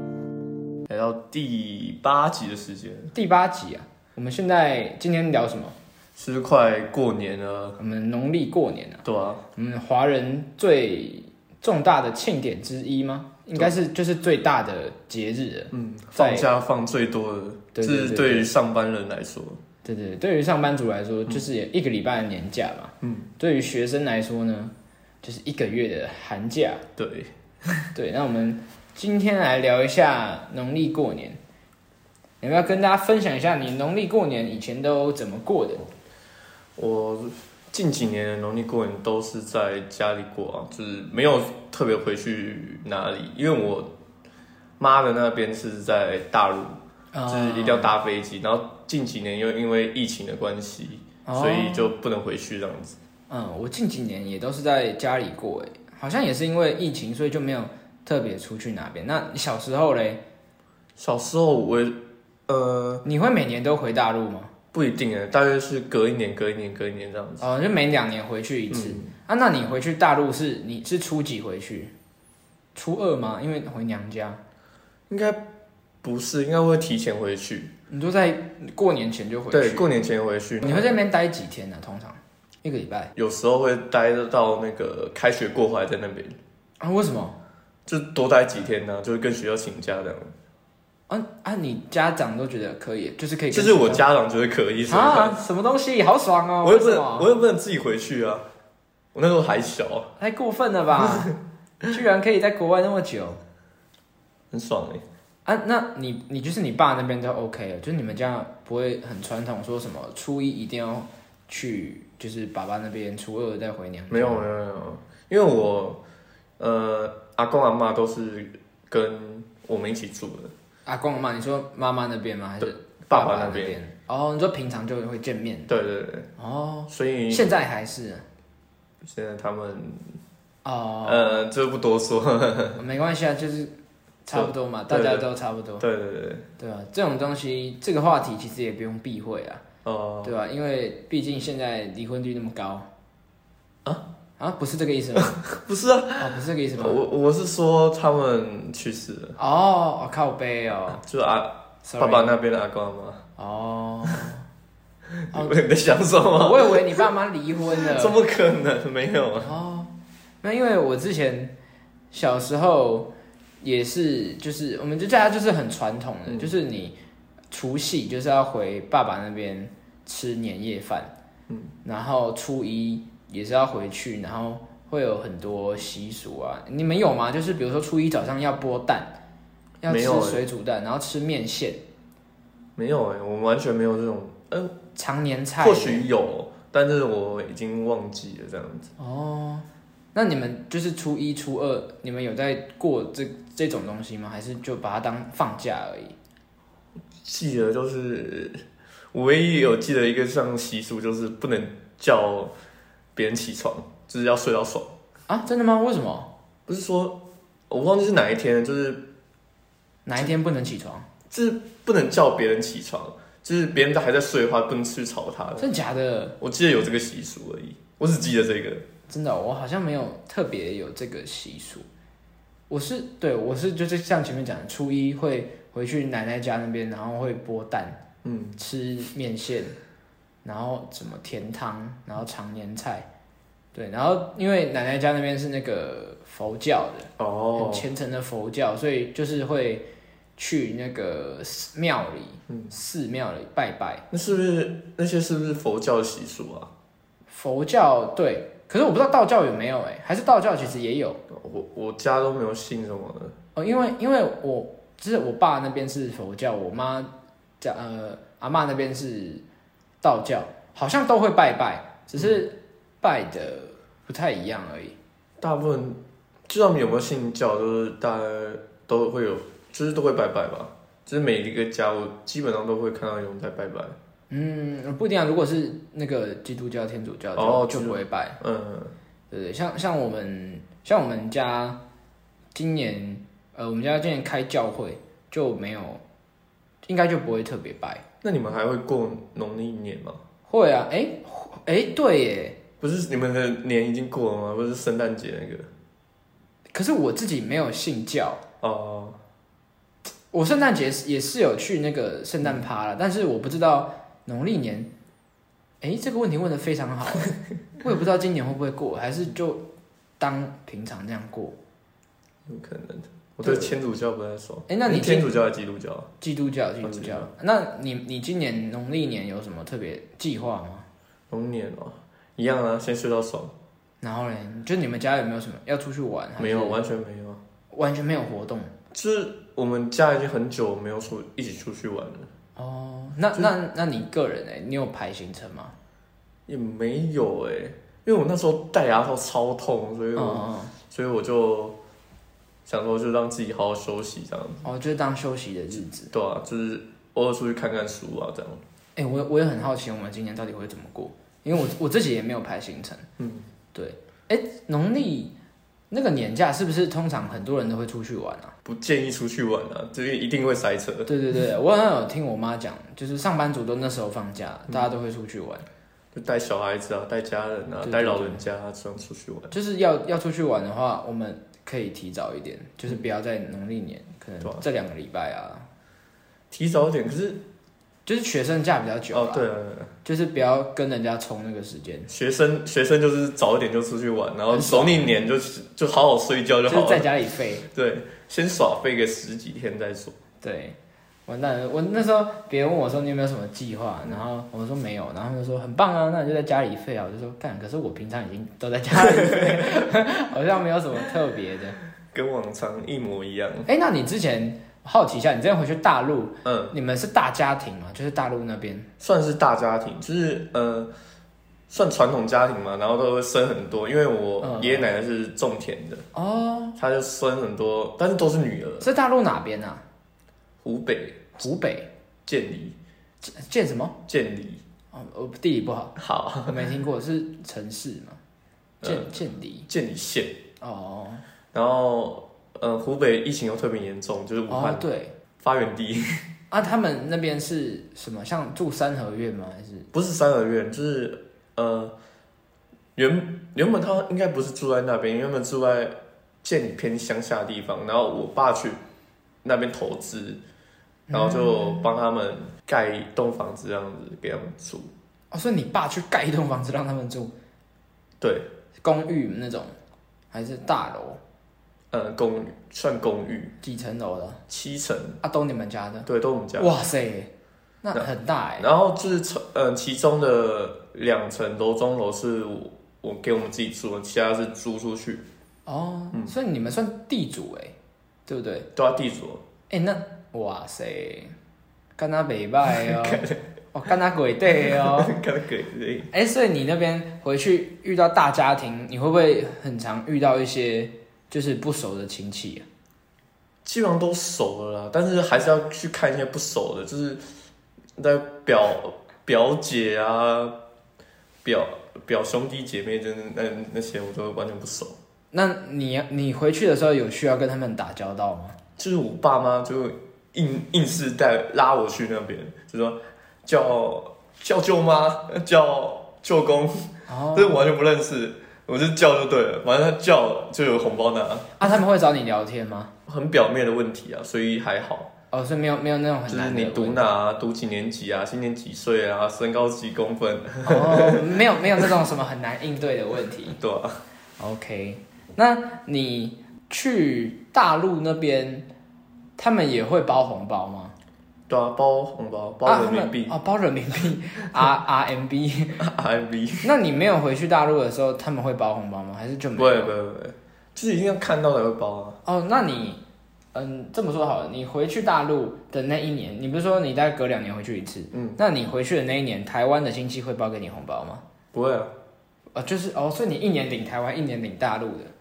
来到第八集的时间，第八集啊，我们现在今天聊什么？是不是快过年了？我们农历过年啊，对啊，我们华人最重大的庆典之一吗？应该是就是最大的节日了。嗯，在放假放最多的，这对对对是对于上班人来说，对对，对对于上班族来说，就是一个礼拜的年假嘛。嗯，对于学生来说呢，就是一个月的寒假。对，对，那我们今天来聊一下农历过年，你要不要跟大家分享一下你农历过年以前都怎么过的？我近几年的农历过年都是在家里过啊，就是没有特别回去哪里，因为我妈的那边是在大陆，啊就是一定要搭飞机，然后近几年又因为疫情的关系，哦所以就不能回去这样子。嗯，我近几年也都是在家里过，哎，好像也是因为疫情，所以就没有特别出去哪边。那你小时候嘞，小时候我也，呃。你会每年都回大陆吗？不一定啊诶，大约是隔一年、隔一年、隔一年这样子。哦，就每两年回去一次。嗯啊，那你回去大陆是你是初几回去？初二吗？因为回娘家，应该不是，应该会提前回去。你都在过年前就回去。对，过年前回去。你会在那边待几天呢、通常一个礼拜有时候会待到那个开学过后还在那边，啊？为什么？就多待几天呢、就会跟学校请假这样。啊啊！你家长都觉得可以，就是可以跟就学是校。我家长觉得可以，所以啊，什么东西好爽哦！我又不为什能，么我又不能自己回去啊。我那时候还小啊，太过分了吧？ 居然可以在国外那么久很爽哎、啊？那你你就是你爸那边都 OK 了，就是你们家不会很传统，说什么初一一定要去，就是爸爸那边，初二再回娘家。没有没有没有，嗯因为我呃阿公阿妈都是跟我们一起住的，阿公阿妈，你说妈妈那边吗？还是爸爸那那？边？哦，你说平常就会见面对对对，哦，所以现在还是啊现在他们哦，呃，这不多说。没关系啊，就是差不多嘛，大对家都差不多，对对对，对吧、这种东西，这个话题其实也不用避讳啊，哦、对吧、因为毕竟现在离婚率那么高啊啊，不是这个意思 吗？不是啊，哦，不是这个意思吗？我我是说他们去世了，哦，我靠背哦就阿，sorry，爸爸那边的阿公阿妈。哦， 哦你在想什么？我以为你爸妈离婚了，怎么可能没有啊？哦，那因为我之前小时候也是，就是我们就家就是很传统嗯的，就是你除夕就是要回爸爸那边吃年夜饭，嗯，然后初一也是要回去，然后会有很多习俗啊。你们有吗？就是比如说初一早上要剥蛋，要没吃有欸水煮蛋，然后吃面线、没有哎、我完全没有这种，常年菜。或许有，但是我已经忘记了这样子。哦，那你们就是初一、初二，你们有在过这这种东西吗？还是就把它当放假而已？记得就是，我唯一有记得一个像习俗，就是不能叫别人起床，就是要睡到爽。啊，真的吗？为什么？不是说我忘记是哪一天了，就是哪一天不能起床？就是不能叫别人起床，就是别人还在睡的话，不能去吵他的。真的假的？我记得有这个习俗而已，我只记得这个。真的哦、我好像没有特别有这个习俗。我是对，我是就是像前面讲的，初一会回去奶奶家那边，然后会剥蛋，嗯，吃面线，然后什么甜汤，然后常年菜，对，然后因为奶奶家那边是那个佛教的，很哦，虔诚的佛教，所以就是会去那个寺庙里、嗯寺庙里拜拜。那是不是那些是不是佛教习俗啊？佛教对，可是我不知道道教有没有哎、还是道教其实也有我我家都没有信什么的。哦，因为因为我就是我爸那边是佛教，我妈家呃阿嬷那边是道教，好像都会拜拜，只是拜的不太一样而已。大部分就算有没有信教，都是大家都会有，就是都会拜拜吧。就是每一个家，我基本上都会看到有人在拜拜。嗯，不一定啊，如果是那个基督教、天主教就、哦就基督不会拜。嗯，对对，像像我们像我们家今年呃，我们家今年开教会就没有，应该就不会特别拜，那你们还会过农历年吗？会啊，哎、哎、对耶。不是你们的年已经过了吗？不是圣诞节那个可是我自己没有信教，哦，我圣诞节是也是有去那个圣诞趴了，但是我不知道农历年。哎、这个问题问的非常 好，我也不知道今年会不会过，还是就当平常这样过。有可能的。我对天主教不太熟。哎那你天主教还是基督教啊？基督教，基哦督基督教教。那你你今年农历年有什么特别计划吗？龙年哦，一样啊，先睡到爽。然后嘞，就你们家有没有什么要出去玩？啊还是没有，完全没有啊。完全没有活动就是我们家已经很久没有出一起出去玩了，哦。那那那你个人哎，你有排行程吗？也没有哎、因为我那时候戴牙套超痛，所以嗯我、嗯，所以我就想说就让自己好好休息这样嗯哦，就是当休息的日子。子。对啊，就是偶尔出去看看书啊这样。哎、我我也很好奇，我们今年到底会怎么过？因为我我自己也没有排行程。嗯，对。哎、农历那个年假是不是通常很多人都会出去玩啊？不建议出去玩啊，这边一定会塞车。对对对，我好像有听我妈讲，就是上班族都那时候放假，大家都会出去玩，就带小孩子啊，带家人啊对，带老人家啊，这样出去玩。就是要要出去玩的话，我们可以提早一点，就是不要在农历年，可对啊能这两个礼拜啊，提早点，可是就是学生假比较久哦啦，，对啊，对啊就是不要跟人家冲那个时间，学生学生就是早一点就出去玩，然后很爽农历年就就好好睡觉就就好是在了。家里废。对，先耍废个十几天再说。对，完蛋了！我那时候别人问我说你有没有什么计划，然后我说没有，然后他们就说很棒啊，那你就在家里废啊。我就说干，可是我平常已经都在家里废， 好像没有什么特别的。跟往常一模一样。哎、那你之前好奇一下，你之前回去大陆，嗯，你们是大家庭吗？就是大陆那边算是大家庭，就是呃，算传统家庭嘛，然后都会生很多，因为我嗯爷爷奶奶是种田的，哦，他就生很多，但是都是女儿。是大陆哪边啊？湖北湖北建离，建建什么？建离，哦，我地理不好，好，我没听过，是城市吗？呃建建离建离县。哦然后呃，湖北疫情又特别严重，就是武哦汉对发源地，啊，他们那边是什么？像住三合院吗？还是不是三合院，就是呃，原原本他应该不是住在那边，原本住在建里偏乡下的地方，然后我爸去那边投资，然后就帮他们盖一栋房子这样子给他们住。哦，所以你爸去盖一栋房子让他们住，对，公寓那种，还是大楼呃，公寓算公寓，几层楼的？七层，啊，都你们家的？对，都我们家。哇塞，那很大哎、然后就是层，嗯、其中的两层楼中楼是我我给我们自己住的，其他是租出去，哦，所以你们算地主哎、对不对？都要地主。 哎、那哇塞，干他北拜哦，哦， 干他鬼对 哦。跟他给对哎、所以你那边回去遇到大家庭，你会不会很常遇到一些就是不熟的亲戚、啊？基本上都熟了啦，但是还是要去看一些不熟的，就是在表表姐啊、表表兄弟姐妹，就是那那些我都完全不熟。那你你回去的时候有需要跟他们打交道吗？就是我爸妈就硬硬是带拉我去那边，就说叫叫舅妈、叫舅公， 哦，这、是我完全不认识，我就叫就对了，反正他叫就有红包拿，啊，他们会找你聊天吗？很表面的问题啊，所以还好。哦，所以没有没有那种就很是难的你读问哪、啊、读几年级啊，今年几岁啊，身高几公分，哦，没有没有那种什么很难应对的问题。对啊， OK，那你去大陆那边，他们也会包红包吗？对啊，包红包，啊包人民 币啊他们哦，包人民币 R RMB。 ，RMB， 那你没有回去大陆的时候，他们会包红包吗？还是就不没会有？不会不会，就是一定要看到才会包啊。哦，那你嗯，这么说好了，你回去大陆的那一年，你不是说你大概隔两年回去一次？嗯，那你回去的那一年，台湾的亲戚会包给你红包吗？不会啊，哦，就是哦，所以你一年领台湾，一年领大陆的